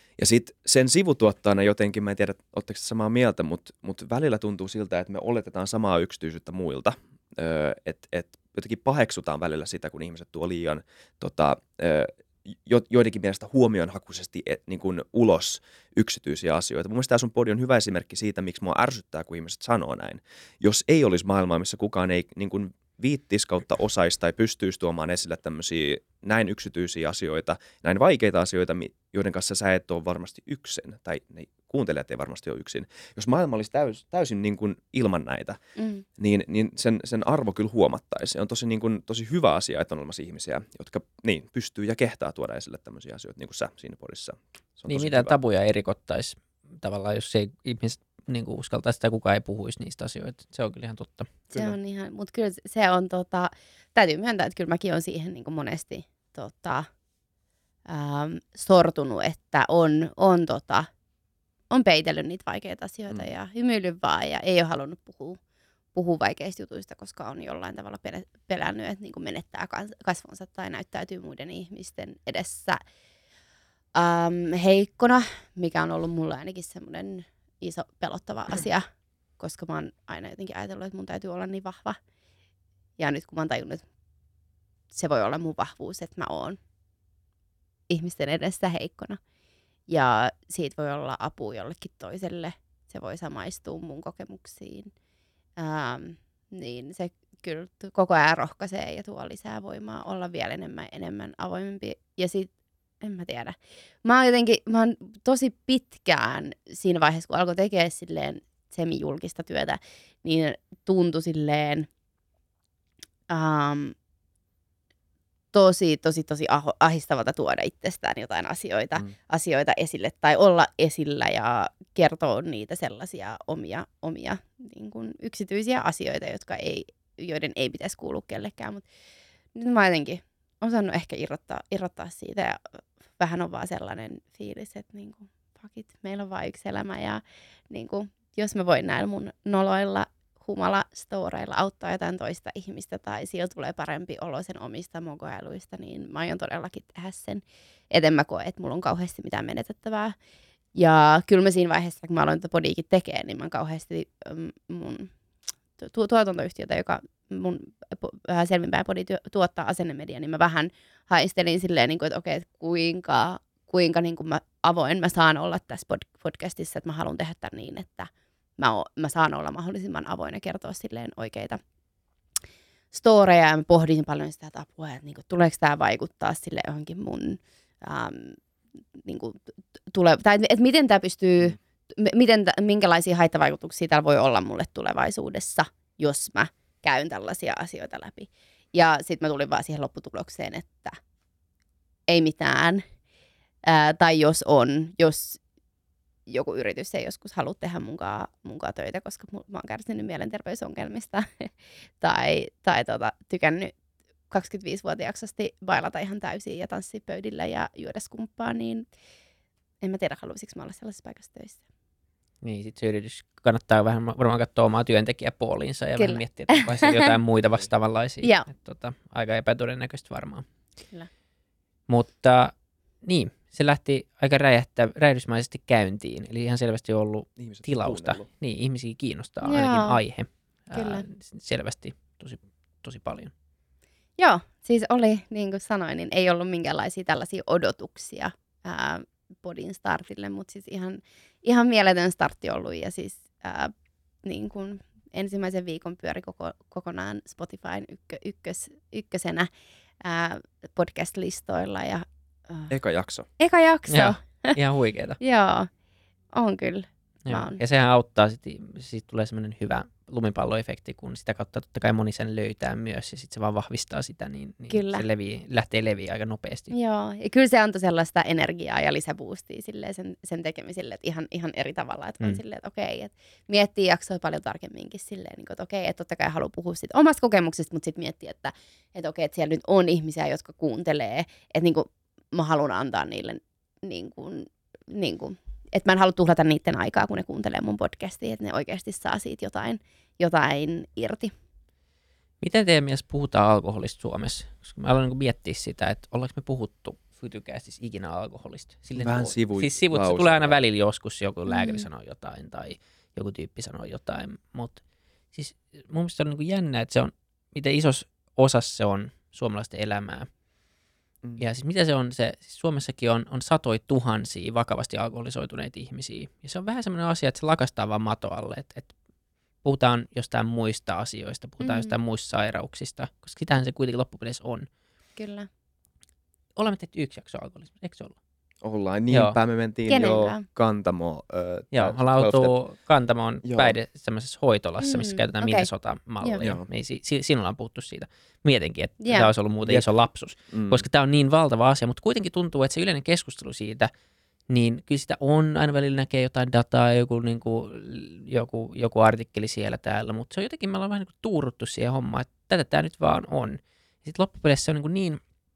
Ja sitten sen sivutuottajana jotenkin, mä en tiedä, oletteko te samaa mieltä, mutta mut välillä tuntuu siltä, että me oletetaan samaa yksityisyyttä muilta. Öö, että et jotenkin paheksutaan välillä sitä, kun ihmiset tuo liian tota, öö, jo, joidenkin mielestä huomionhakuisesti et, niin kuin ulos yksityisiä asioita. Mun mielestä tämä sun podi on hyvä esimerkki siitä, miksi mua ärsyttää, kun ihmiset sanoo näin. Jos ei olisi maailmaa, missä kukaan ei niin kuin viittis kautta osaisi tai pystyisi tuomaan esille tämmöisiä näin yksityisiä asioita, näin vaikeita asioita, joiden kanssa sä et ole varmasti yksin, tai ne kuuntelijat ei varmasti ole yksin. Jos maailma olisi täys, täysin niin kuin ilman näitä, Mm. niin, niin sen, sen arvo kyllä huomattaisi. On tosi, niin kuin, tosi hyvä asia, että on olemassa ihmisiä, jotka niin, pystyy ja kehtaa tuoda esille tämmöisiä asioita, niin kuin sä siinä podissa. On Niin mitä hyvä. tabuja ei rikottaisi tavallaan, jos ei ihmiset niin kuin uskaltaisi tai kukaan ei puhuisi niistä asioista. Se on kyllä ihan totta. Se Kyllä. on ihan, mutta kyllä se on, tota, täytyy myöntää, että kyllä mäkin on siihen niin kuin monesti tota, ähm, sortunut, että on, on, tota, on peitellyt niitä vaikeita asioita Mm. ja hymyillyt vaan ja ei ole halunnut puhua, puhua vaikeista jutuista, koska on jollain tavalla pel- pelännyt, että niin kuin menettää kas- kasvonsa tai näyttäytyy muiden ihmisten edessä ähm, heikkona, mikä on ollut mulle ainakin semmoinen iso pelottava asia, koska mä oon aina jotenkin ajatellut, että mun täytyy olla niin vahva. Ja nyt kun mä oon tajunnut, että se voi olla mun vahvuus, että mä oon ihmisten edessä heikkona. Ja siitä voi olla apu jollekin toiselle. Se voi samaistua mun kokemuksiin. Ähm, niin se kyllä koko ajan rohkaisee ja tuo lisää voimaa olla vielä enemmän, enemmän avoimempi. Ja sit, en mä tiedä. Mä oon jotenkin, mä oon tosi pitkään siinä vaiheessa, kun alkoi tekemään silleen semi-julkista työtä, niin tuntui silleen um, tosi, tosi, tosi aho, ahistavalta tuoda itsestään jotain asioita, Mm. asioita esille tai olla esillä ja kertoa niitä sellaisia omia, omia niin kuin yksityisiä asioita, jotka ei, joiden ei pitäisi kuulua kellekään. Mutta nyt mä jotenkin osannut ehkä irrottaa, irrottaa siitä ja vähän on vaan sellainen fiilis, että niin kuin, fuck it, meillä on vain yksi elämä ja niin kuin, jos mä voin näillä mun noloilla humala-storeilla auttaa jotain toista ihmistä tai sillä tulee parempi olo sen omista mokoiluista, niin mä aion todellakin tehdä sen. Et en mä koe, että mulla on kauheasti mitään menetettävää. Ja kyllä mä siinä vaiheessa, kun mä aloin tätä podiikin tekemään, niin mä kauheasti mm, mun tu- tuotantoyhtiötä, joka mun vähän selvinpäin podi tuottaa asennemedia, niin mä vähän haistelin silleen, niin kuin, että okei, että kuinka, kuinka niin kuin mä avoin mä saan olla tässä pod- podcastissa, että mä haluan tehdä tämän niin, että mä, o, mä saan olla mahdollisimman avoin ja kertoa silleen oikeita storeja. Ja mä pohdin paljon sitä että apua, että niinku, tuleeko tämä vaikuttaa sille johonkin mun äm, niinku, tule, tai et, et miten tämä pystyy, m- miten, minkälaisia haittavaikutuksia täällä voi olla mulle tulevaisuudessa, jos mä käyn tällaisia asioita läpi. Ja sitten mä tulin vaan siihen lopputulokseen, että ei mitään. Ää, tai jos on, jos joku yritys ei joskus halua tehdä munkaan, munkaan töitä, koska mä oon kärsinyt mielenterveysongelmista tai, tai tota, tykännyt 25-vuotiaaksi asti bailata ihan täysin ja tanssia pöydillä ja juoda skumppaa, niin en mä tiedä, haluaisinko mä olla sellaisessa paikassa töissä. Niin, sit se yritys kannattaa vähän varmaan katsoa omaa työntekijäpuoliinsa ja vähän miettiä, että onko siellä jotain muita vastaavanlaisia. Et, tota, aika epätodennäköistä varmaan. Kyllä. Mutta niin, se lähti aika räjähtä, räjähdysmäisesti käyntiin. Eli ihan selvästi on ollut Ihmiset tilausta. kuunnellut. Niin, ihmisiä kiinnostaa Joo. ainakin aihe. Kyllä. Ää, selvästi tosi, tosi paljon. Joo, siis oli, niin kuin sanoin, niin ei ollut minkäänlaisia tällaisia odotuksia ää, podin startille, mutta siis ihan, ihan mieletön startti ollut ja siis ää, niin kuin ensimmäisen viikon pyöri koko, kokonaan Spotifyn ykkö, ykkös, ykkösenä ää, podcast-listoilla ja ää, Eka jakso. eka jakso. Joo. Ihan huikeeta. Joo, on kyllä. Joo. Ja sehän auttaa, sit, siitä tulee semmoinen hyvä lumipalloefekti, kun sitä kautta totta kai moni sen löytää myös ja sitten se vaan vahvistaa sitä, niin, niin Kyllä. se levii, lähtee leviä aika nopeasti. Joo, ja kyllä se antoi sellaista energiaa ja lisäboostia sen, sen tekemiselle, että ihan, ihan eri tavalla, että on Mm. silleen, että okei, että miettii jaksoa paljon tarkemminkin silleen, niin kuin, että okei, että totta kai haluaa puhua siitä omasta kokemuksesta, mutta sitten miettii, että, että okei, että siellä nyt on ihmisiä, jotka kuuntelee, että niin kuin, mä haluan antaa niille, niin kuin, niin kuin, että mä en halua tuhlata niiden aikaa, kun ne kuuntelee mun podcastia, että ne oikeasti saa siitä jotain, jotain irti. Miten teidän mielestä puhutaan alkoholista Suomessa? Koska mä aloin niin miettiä sitä, että ollaanko me puhuttu Fytycastissa ikinä alkoholista. Silleen Vähän tuo- sivu- Siis sivut, se lause tulee aina välillä joskus, joku lääkäri Mm. sanoo jotain tai joku tyyppi sanoo jotain. Mutta siis mun mielestä on niin kuin jännä, että se on, miten isos osassa se on suomalaisten elämää. Mm. Ja siis mitä se on, se, siis Suomessakin on, on satoi tuhansia vakavasti alkoholisoituneita ihmisiä. Ja se on vähän semmoinen asia, että se lakastaa vaan mato alle, että, että puhutaan jostain muista asioista, puhutaan Mm. jostain muista sairauksista, koska sitähän se kuitenkin loppupeleissä on. Kyllä. Olemme tehty yksi jakso alkoholismista, eikö se ollut? Ollaan Joo. niinpä, me mentiin Kenen jo? Kantamo. Ö, Joo, ollaan 12 oltu Kantamoon Joo. päihde semmoisessa hoitolassa, missä Mm, käytetään okay. Minnesota-mallia. Joo. Joo. Niin si, si, siinä ollaan puhuttu siitä. Mietinkin, että Joo. tämä olisi ollut muuten Jep. iso lapsus. Mm. koska tämä on niin valtava asia, mutta kuitenkin tuntuu, että se yleinen keskustelu siitä niin kyllä sitä on, aina välillä näkee jotain dataa, joku, niin kuin, joku, joku artikkeli siellä täällä, mutta se on jotenkin, me ollaan vähän niin kuin tuuruttu siihen hommaan, että tätä tämä nyt vaan on. Sitten loppupeleissä se on niin, kuin niin